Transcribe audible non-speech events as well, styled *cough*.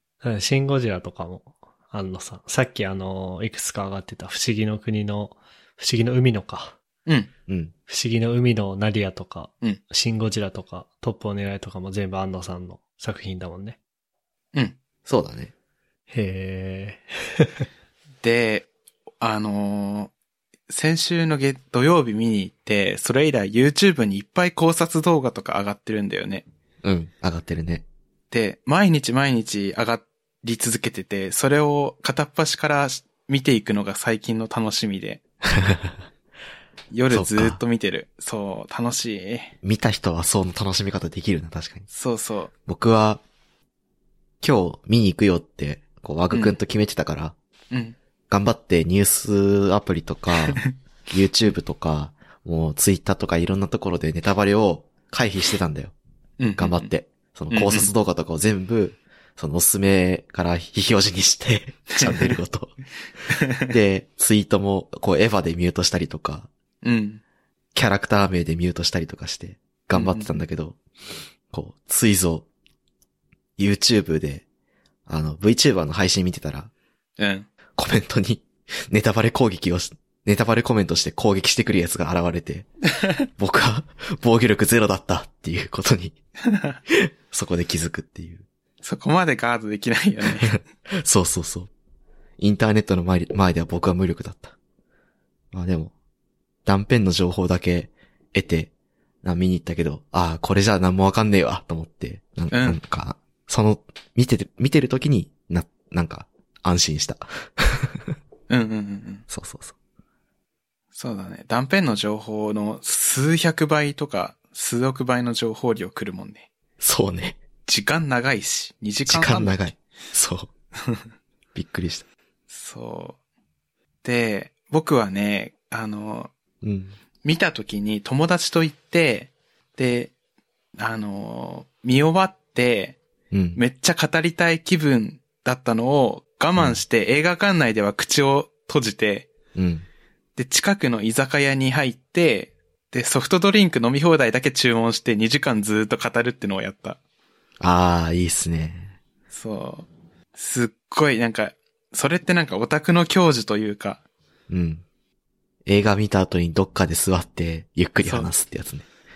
シンゴジラとかも、安野さん。さっきあの、いくつか上がってた不思議の国の、不思議の海のか。うん。うん。不思議の海のナディアとか、うんシンゴジラとか、トップを狙いとかも全部安野さんの作品だもんね。そうだね。へで、あのー先週の月土曜日見に行って、それ以来 YouTube にいっぱい考察動画とか上がってるんだよね。うん。上がってるね。で、毎日毎日上がり続けてて、それを片っ端から見ていくのが最近の楽しみ *laughs* で。夜ずーっと見てる。そう楽しい。見た人はその楽しみ方できるな、確かに。そうそう。僕は、今日見に行くよって、こう、和ぐくんと決めてたから、うん。頑張ってニュースアプリと *laughs* か、YouTube とか、もう Twitter とかいろんなところでネタバレを回避してたんだよ。うん。頑張っ。て。その考察動画とかを全部、そのおすすめから非表示にして、チャンネルごと。で、ツイートも、こう、エヴァでミュートしたりとか、 *laughs* うん。キャラクター名でミュートしたりとかして、頑張ってたんだけど、こう、ついぞ、YouTube で、あの、VTuber の配信見てたら、うん。コメントに、 *laughs* ネタバレ攻撃をし、ネタバレコメントして攻撃してくるやつが現れて、僕は防御力ゼロだったっていうことに、そこで気づくっていう。そこまでガードできないよね。 *laughs* そうそうそう。インターネットの前に前では僕は無力だった。まあでも、断片の情報だけ得て、な見に行ったけど、ああ、これじゃ何もわかんねえわ、と思って、なんか、うんなんかその、見てて、見てる時にな、なんか、安心した。うんうんうんうん。そうそうそう。そうだね。断片の情報の数百倍とか数億倍の情報量来るもんね。そうね。時間長いし、2時時間間半長い。そう。びっくりした。そう。で、僕はね、あの、うん。見た時に友達と行って、で、あの、見終わって、うん。めっちゃ語りたい気分だったのを我慢して映画館内では口を閉じて、うん。で、近くの居酒屋に入って、で、ソフトドリンク飲み放題だけ注文して2時間ずーっと語るってのをやった。ああ、いいっすね。そう。すっごいなんか、それってなんかオタクの教授というか、うん。映画見た後にどっかで座って、ゆっくり話すってやつね。